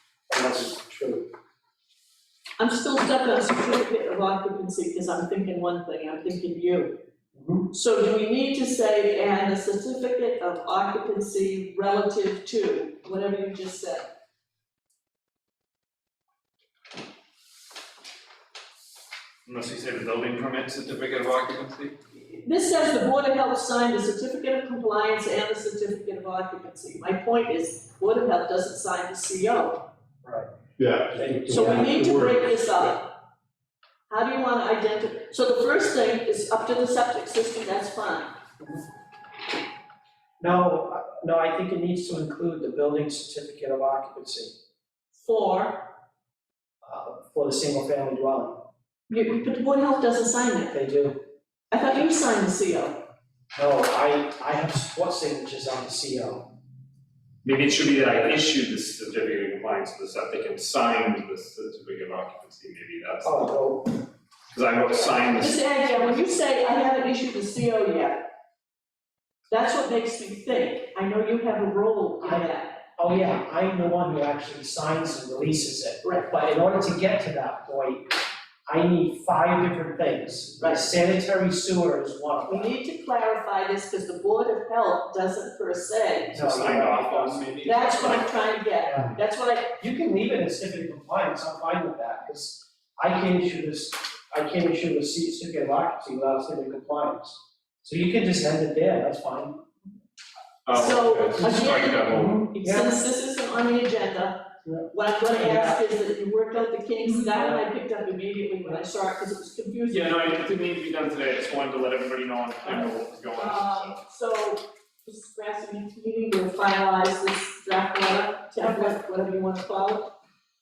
that wasn't true. I'm still stuck on certificate of occupancy, because I'm thinking one thing, I'm thinking you. So do we need to say, and a certificate of occupancy relative to, whatever you just said? Unless you say the building permit certificate of occupancy. This says the Board of Health signed the certificate of compliance and the certificate of occupancy. My point is, Board of Health doesn't sign the CO. Yeah. So we need to break this Yeah. up. How do you wanna identify, so the first thing is up to the septic system, that's fine. No, I- no, I think it needs to include the building certificate of occupancy For, uh, for the single family dwelling. you- but the Board of Health doesn't sign it. They do I thought you signed the CO. No, I, I have support signatures on the CO. Maybe it should be that I issued the certificate of compliance for the septic and signed the certificate of occupancy, maybe that's, Oh, no, because I wrote signed the Ms. Agia, when you say I haven't issued the CO yet, that's what makes me think, I know you have a role in that. oh yeah, I'm the one who actually signs and releases it. Right. But in order to get to that point, I need five different things. Right. Sanitary sewer is one of We them. need to clarify this, because the Board of Health doesn't per se. No, So signed off on maybe? Oh, That's what I'm trying to get, Yeah. that's what I, You can leave it as certificate of compliance, I'm fine with that, because I can issue this, I can issue a C- certificate of occupancy without certificate of compliance. So you can just end it there, that's fine. Oh, So, okay. Strike that whole- Yeah. since this isn't on the agenda, Yeah. Mm-hmm. what I'm gonna ask is that you worked out the kinks, that one I picked up immediately when I saw it, because it was confusing. Yeah, no, it didn't need to be done today, I just wanted to let everybody know on kind of what was going on, Um, so. so, Mrs. Grassley, you need to finalize this draft letter, template, whatever you wanna call